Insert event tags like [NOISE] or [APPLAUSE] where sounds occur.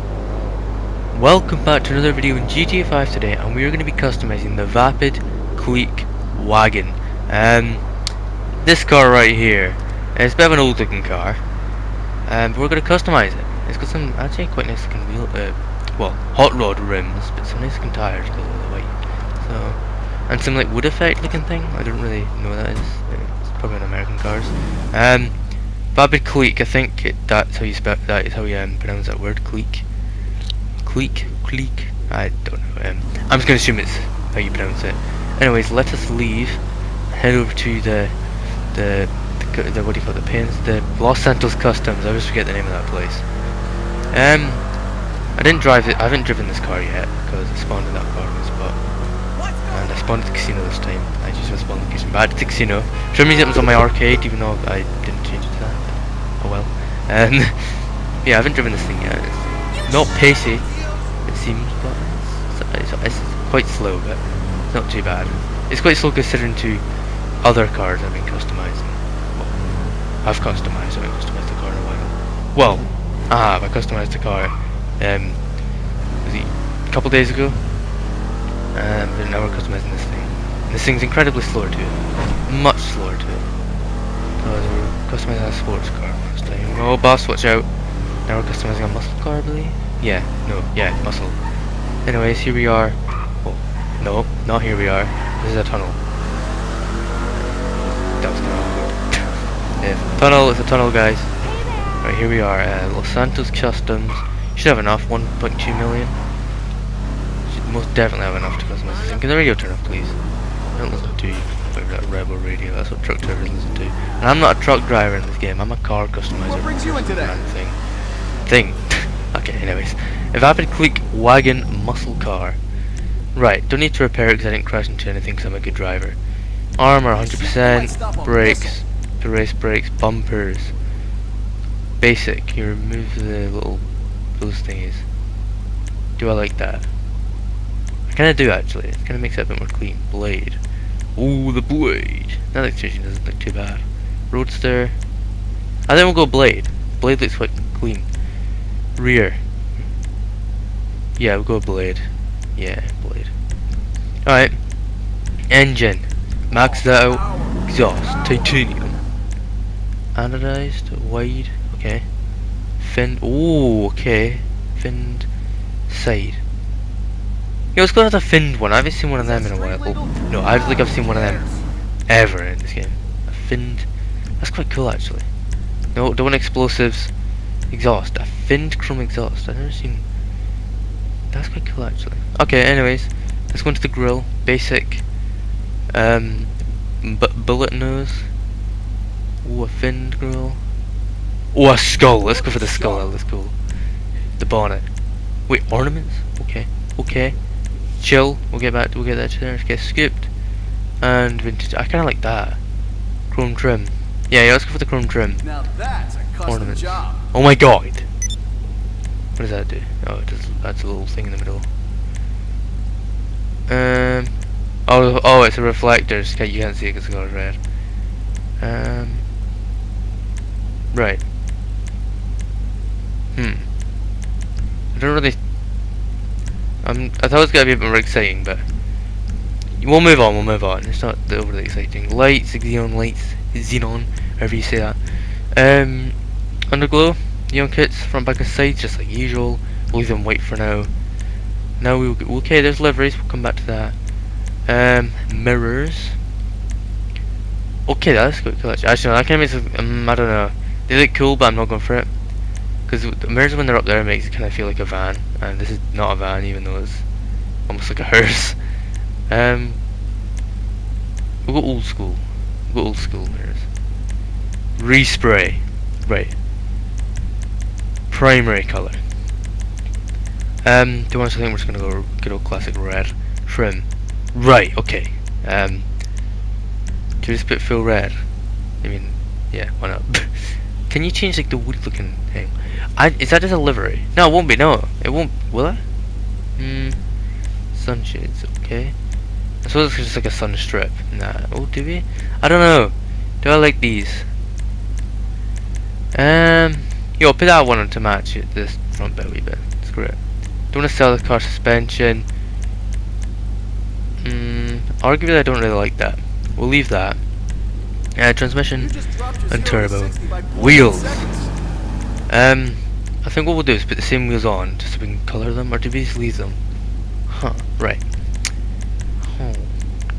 Welcome back to another video in GTA 5 today and we are going to be customizing the Vapid Clique wagon. Um, this car right here, it's a bit of an old looking car um, but we're going to customize it. It's got some actually quite nice looking wheel, uh, well, hot rod rims but some nice looking tyres because of the white. So and some like wood effect looking thing. I don't really know what that is. It's probably an American cars. Um, Vapid Clique. I think it, that's how you spell that. Is how you um, pronounce that word. Cleek. Cleek, Cleek. I don't know. Um, I'm just gonna assume it's how you pronounce it. Anyways, let us leave. Head over to the the the, the what do you call it? The pins. The Los Santos Customs. I always forget the name of that place. Um, I didn't drive it. I haven't driven this car yet because it spawned in that the spot I spawned at the casino this time. I just spawned the casino, but at the casino. For some reason it was on my arcade, even though I didn't change it to that. Oh well. Um, [LAUGHS] yeah, I haven't driven this thing yet. It's not pacey, it seems, but it's, it's, it's, quite slow, but it's not too bad. It's quite slow considering to other cars I've been customizing. Well, I've customized, I haven't customized the car in a while. Well, I have, I customized the car um, was it a couple days ago now we're customizing this thing. This thing's incredibly slower to it. Much slower to it. Because we're customizing a sports car. Oh boss, watch out. Now we're customizing a muscle car, I believe? Yeah, no, yeah, muscle. Anyways, here we are. Oh, no, not here we are. This is a tunnel. That was kind of awkward. tunnel, it's a tunnel, guys. Right, here we are. Uh, Los Santos Customs. Should have enough, 1.2 million most definitely have enough to customize this thing. Can the radio turn off, please? I don't listen to you. That rebel radio. That's what truck drivers listen to. And I'm not a truck driver in this game. I'm a car customizer. What brings you into that? Thing. Thing. [LAUGHS] okay. Anyways, a Vapid Clique wagon muscle car. Right. Don't need to repair it because I didn't crash into anything because I'm a good driver. Armor 100%. Brakes. Race brakes. Bumpers. Basic. You remove the little those thingies. Do I like that? I kinda do actually. It kinda makes it a bit more clean. Blade. Ooh, the blade. That extension doesn't look too bad. Roadster. I think we'll go blade. Blade looks quite clean. Rear. Yeah, we'll go blade. Yeah, blade. Alright. Engine. Max out. Exhaust. Titanium. Anodized. Wide. Okay. Fin. Ooh, okay. Finned. Side. Yeah, let's go with a finned one. I haven't seen one of them in a while. Oh, no, I don't think I've seen one of them ever in this game. A finned. That's quite cool, actually. No, don't want explosives. Exhaust. A finned chrome exhaust. I've never seen. That's quite cool, actually. Okay, anyways, let's go into the grill. Basic. Um, bullet nose. Ooh, a finned grill. Oh, a skull. Let's go for the skull. Looks cool. The bonnet. Wait, ornaments? Okay. Okay chill. We'll get back. We'll get that to there. Get scooped and vintage. I kind of like that. Chrome trim. Yeah, yeah. Let's go for the chrome trim. Now that's a custom Ornaments. job. Oh my god. What does that do? Oh, it does. That's a little thing in the middle. Um. Oh, oh, it's a reflector. You can't see it because the color's red. Um. Right. Hmm. I don't really um, I thought it was going to be a bit more exciting, but we'll move on, we'll move on. It's not overly exciting. Lights, xenon lights, xenon, however you say that. Um, underglow, neon kits, front, back and sides, just like usual. We'll leave them white for now. Now we'll okay, there's liveries, we'll come back to that. Um, mirrors. Okay, that's good. Actually, that kind of makes, um, I don't know. They look cool, but I'm not going for it. Because the mirrors when they're up there makes it kind of feel like a van, and this is not a van even though it's almost like a hearse. Um, we'll go old school. We'll go old school mirrors. Respray. Right. Primary colour. Um, do you want something? We're just gonna go good old classic red. Trim. Right, okay. Um, do you just put full red? I mean, yeah, why not? [LAUGHS] Can you change like the wood looking thing? I, is that just a livery? No, it won't be. No, it won't. Will it? Hmm. Sunshades. Okay. So it's just like a sun strip. Nah. Oh, do we? I don't know. Do I like these? Um, yo, put that one on to match it, this front bit a wee bit. Screw it. Don't want to sell the car suspension. Mm, arguably I don't really like that. We'll leave that. Uh, transmission You just dropped your and turbo. 60 by 0.8 Wheels. Um, I think what we'll do is put the same wheels on, just so we can colour them, or do we just leave them? Huh, right. Oh.